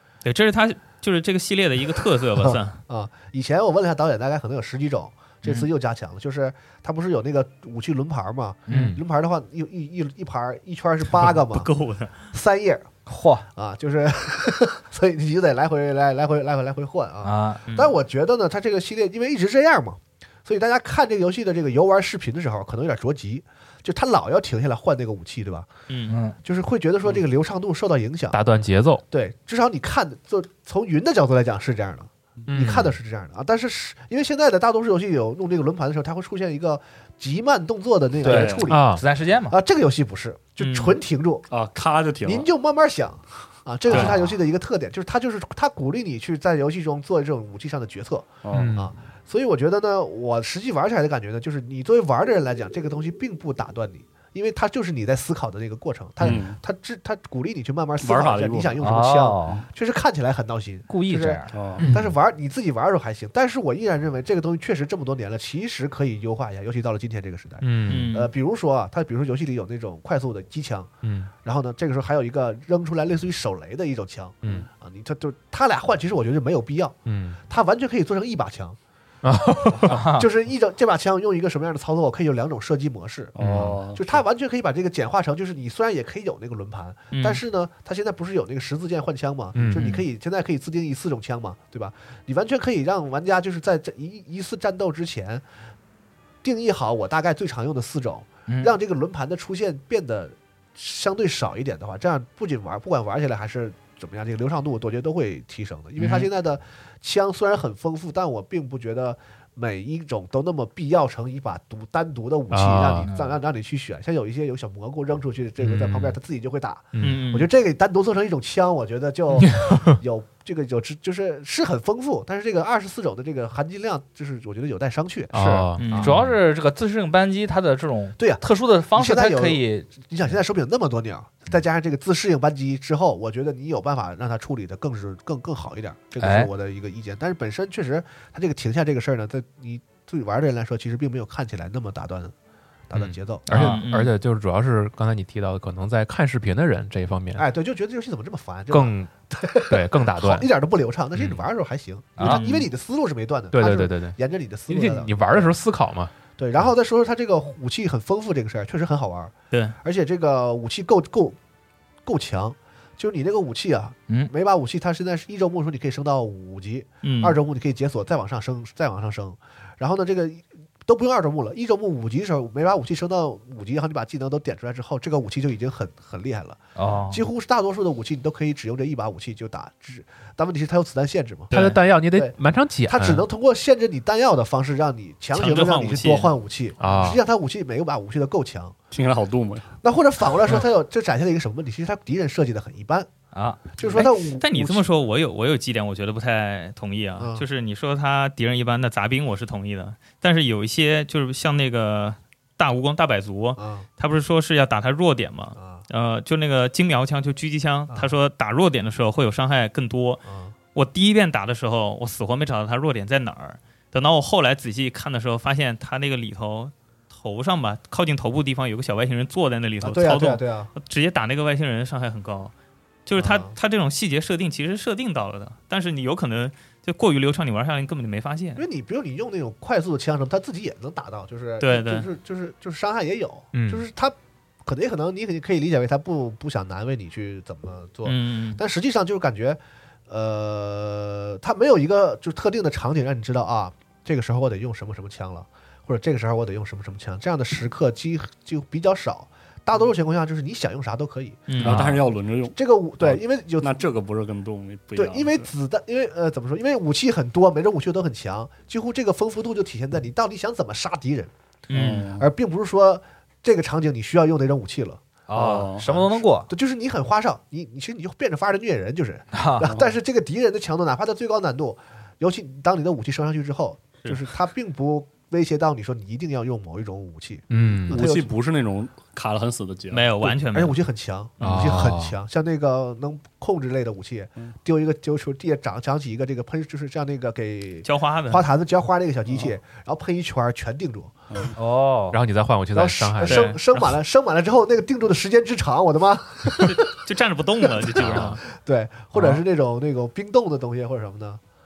对，这是它就是这个系列的一个特色吧，算，啊。以前我问了一下导演，大概可能有十几种，这次又加强了。就是它不是有那个武器轮盘嘛？嗯，轮盘的话，一一一一盘一圈是八个不嘛，够的，三页嚯啊，就是 所以你就得来回来来回来回来回换啊。啊，嗯但我觉得呢，它这个系列因为一直这样嘛，所以大家看这个游戏的这个游玩视频的时候，可能有点着急，就他老要停下来换那个武器，对吧？嗯嗯，就是会觉得说这个流畅度受到影响。打断节奏，对，至少你看，就从云的角度来讲是这样的，你你看嗯的是这样的啊。但是是因为现在的大多数游戏有弄这个轮盘的时候，它会出现一个极慢动作的那个对处理啊，子弹时间嘛，啊，这个游戏不是，就嗯纯停住，啊，咔就停了您。就慢慢想啊。这个是对它游戏的一个特点，就是它就是它鼓励你去在游戏中做这种武器上的决策。嗯嗯啊所以我觉得呢，我实际玩起来的感觉呢，就是你作为玩的人来讲，这个东西并不打断你，因为它就是你在思考的那个过程，它、嗯它支它鼓励你去慢慢思玩法考的一下一你想用部分什么嗯枪，哦，确实看起来很闹心，故意这样，哦，嗯但是玩你自己玩的时候还行，但是我依然认为这个东西确实这么多年了，其实可以优化一下，尤其到了今天这个时代。嗯嗯呃，比如说啊，它比如说游戏里有那种快速的机枪，嗯然后呢，这个时候还有一个扔出来类似于手雷的一种枪嗯啊，你它就它俩换，其实我觉得没有必要，嗯，它完全可以做成一把枪，就是一种这把枪用一个什么样的操作，我可以有两种射击模式。哦，就是它完全可以把这个简化成，就是你虽然也可以有那个轮盘，嗯但是呢，它现在不是有那个十字键换枪嘛？嗯就是你可以现在可以自定义四种枪嘛，对吧？你完全可以让玩家就是在这一一次战斗之前，定义好我大概最常用的四种，嗯让这个轮盘的出现变得相对少一点的话，这样不仅玩，不管玩起来还是怎么样，这个流畅度我觉得都会提升的。因为它嗯现在的枪虽然很丰富，但我并不觉得每一种都那么必要成一把独单独的武器，啊让你让让让你去选。像有一些有小蘑菇扔出去，这个在旁边它自己就会打。嗯，我觉得这个单独做成一种枪，我觉得就有这个有就是是很丰富，但是这个二十四种的这个含金量，就是我觉得有待商榷。哦嗯啊主要是这个自适应扳机它的这种对呀特殊的方式，现在它有可以你想现在手柄那么多钮，再加上这个自适应扳机之后，我觉得你有办法让它处理的更是更更好一点，这个哎是我的一个意见。但是本身确实，它这个停下这个事儿呢，在你对玩的人来说，其实并没有看起来那么打断打断节奏。而啊且嗯而且就是主要是刚才你提到的，可能在看视频的人这一方面哎，对，就觉得这游戏怎么这么烦，这玩意更啊对更打儿断好一，点都不流畅。但是嗯你玩的时候还行，因为啊它因为你的思路是没断的，对它对是对对对，沿着你的思因路为来你的。你玩的时候思考嘛，对，然后再说说它这个武器很丰富这个事儿，确实很好玩。对，而且这个武器够够够强，就是你这个武器啊，嗯每把武器它现在是一周目的时候你可以升到五级，嗯，二周目你可以解锁再往上升，再往上升。然后呢，这个都不用二周目了，一周目五级的时候，每把武器升到五级，然后你把技能都点出来之后，这个武器就已经很很厉害了。哦，几乎是大多数的武器你都可以只用这一把武器就打，只但问题是它有子弹限制嘛，它的弹药你得对满场捡，它只能通过限制你弹药的方式让你强行嗯强制的换让你武器去多换武器。啊实际上，它武器每一把武器都够强。听起来好啊杜牧呀。那或者反过来嗯说，它有这展现了一个什么问题？其实它敌人设计的很一般，啊，就是说它武。哎但你这武么器说，我有我有几点我觉得不太同意啊，嗯就是你说他敌人一般，那杂兵我是同意的，但是有一些就是像那个大蜈蚣、大百足，啊他不是说是要打他弱点吗？啊呃，就那个精苗枪，就狙击枪，啊他说打弱点的时候会有伤害更多。啊我第一遍打的时候，我死活没找到他弱点在哪儿。等到我后来仔细看的时候，发现他那个里头头上吧，靠近头部地方有个小外星人坐在那里头啊！对啊操对纵啊，对啊！直接打那个外星人伤害很高。就是他、啊他这种细节设定其实设定到了的，但是你有可能就过于流畅，你玩下来你根本就没发现因。为你比如你用那种快速的枪什么，它自己也能打到，就是对就对是就是就是伤害也有，嗯就是它可能也可能你肯定可以理解为它不不想难为你去怎么做，嗯，但实际上就是感觉，呃，它没有一个就是特定的场景让你知道啊，这个时候我得用什么什么枪了，或者这个时候我得用什么什么枪，这样的时刻几就比较少。大多数情况下就是你想用啥都可以。嗯然后但是要轮着用，这个武对哦啊，因为有那这个不是跟动物不一对样，，因为子弹，因为呃怎么说？因为武器很多，每种武器都很强，几乎这个丰富度就体现在你到底想怎么杀敌人，嗯，而并不是说这个场景你需要用哪种武器了。哦哦，什么都能过对，就是你很花哨，你你其实你就变着法儿的虐人，就是。啊然后，但是这个敌人的强度，哪怕在最高难度，尤其当你的武器升上去之后，是就是它并不威胁到你说你一定要用某一种武器，嗯武器不是那种卡的很死的结，没有完全而没且有武。器很强，哦武器很强，像那个能控制类的武器，丢一个丢出地下长长起一个这个喷，就是像那个给浇花的花坛子浇花那个小机器，然后喷一圈儿全定住，哦，然后你再换，我去然再后伤害升它。对升升满了，升满了之后那个定住的时间之长，我的妈！就站着不动 了，就基本上。对，或者是那种那种冰冻的东西或者什么的。